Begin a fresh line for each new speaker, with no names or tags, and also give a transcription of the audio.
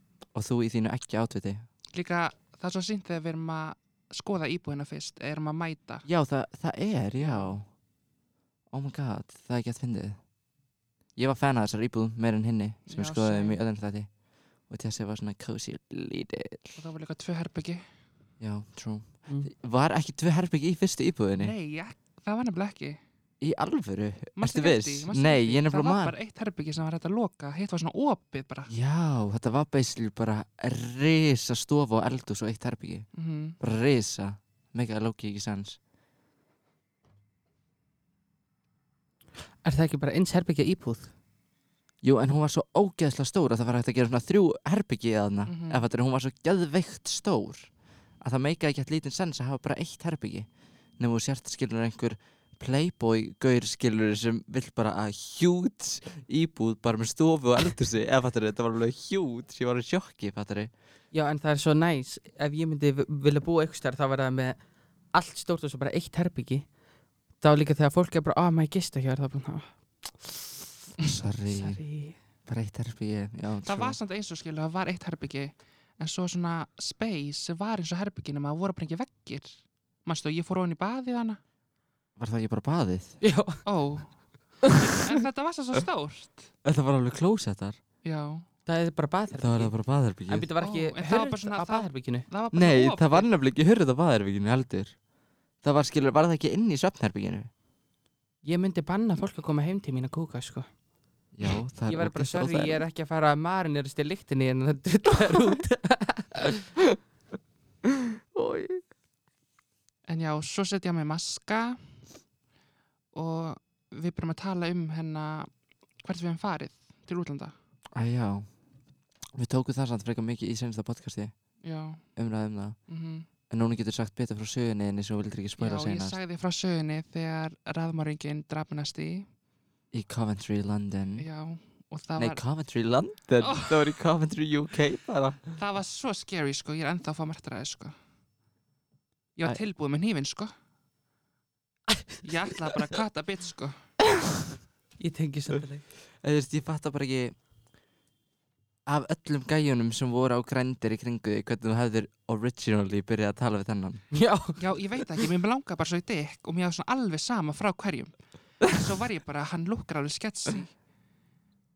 Og þú í þínu ekki átviti.
Líka það er svo sínt þegar við erum að skoða íbúðina fyrst eða erum að mæta
Já, það, það er, já. Oh my god, það er gett fyndið. Ég var fan af þessar íbúð meir en hinni sem ég
Já,
skoðaði
same.
mjög öðrum þætti. Og þessi var svona cozy lítill.
og það var líka tvö herbyggi
Já, true.
Mm.
Var ekki tvö herbyggi í fyrstu íbúðinni?
Nei, ja, það var nefnilega ekki
Í alvöru?
Manstu
Ertu
ekki
viss?
eftir því? Manstu
Nei,
eftir því?
ég nefnilega
Það
man-
var bara eitt herbyggi sem var hægt að loka hitt var svona opið bara
Já, þetta var basically bara risa stofa og eldus og eitt herbyggi.
mm
Bara risa. Mega lóki ekki sens.
Er það ekki bara eins herbyggja íbúð?
Jú, en hún var svo ógeðslega stór að það var hægt að gera svona þrjú herbyggi í þarna.
Mhm.
Ef þetta er, hún var svo geðveikt stór að það meika ekki allítinn sens að hafa bara eitt herbyggi. Nefnum þú sért skilur einhver playboy-gaur skilur sem vill bara að hjút íbúð bara með stofu og eldursi. Ef þetta er, þetta var alveg hjút, ég var í sjokki, fattar þið.
Já, en það er svo næs Ef ég myndi v- vilja búa einhvers þar þá var það með allt stórt og svo bara eitt herbyggi Þá líka þegar fólk er bara, ah, maður gista hér Það er bara, ah,
Sorry,
sorry
bara eitt herbyggi, já.
Það
trú.
var samt eins og skilu, það var eitt herbyggi en svo svona space sem var eins og herbyggi nema það voru bara ekki veggir Manstu, ég fór ofan í baðið hana.
Var það ekki bara baðið?
Já,
Ó. en þetta var svo stórt.
Þetta var alveg klósettar.
Já.
það er bara
Það var
baðherbyggið
það
En
bara baðherbyggið.
býttu var
Ó,
ekki
en það var bara
hurð
svona
á
það-
baðherbygginu
Það var bara
Nei,
opið.
það var nefnilega ekki hurð á baðherbygginu heldur. Það var skilur, var það ekki inn í svefnherbygginu?
Ég myndi banna fólk að koma heim til mín að kúka sko
Já, það er
Ég verði bara sorry,
ógeðslega
ég
óþægilegt.
er ekki að fara að marinirist í lyktinni en það drullar út
En já, svo setja ég á mig maska og við byrjum að tala um hennar hvert við hefum farið til útlanda.
Æ, já. Við tókum það samt frekar mikið í sensta podcasti,
Já.
umræðum það.
Mm
En núna getur sagt betur frá sögunni en eins og vildir ekki spóla
Já, ég
senast.
sagði frá sögunni þegar raðmóringin drafnast í.
Í Coventry, London.
Já, og það,
Mm.
var,
Nei,
Oh.
Coventry, London.
Ó.
Það var í Coventry, UK bara.
það var svo scary, sko. Ég er ennþá að fá martraði, sko. Ég var
Æ.
tilbúið með hnífin, sko. Ég ætlaði bara að kata bit, sko.
Ég tengi samtalið
Eða, Þú veist, ég fattar bara ekki af öllum gæjunum sem voru á grændir í kringu því hvernig þú hefðir originally byrjað að tala við þennan.
Já,
Já, ég veit ekki, mér langar bara svo í dykk og mér var svona alveg sama frá hverjum. En Svo var ég bara, hann lukkar alveg sketsi.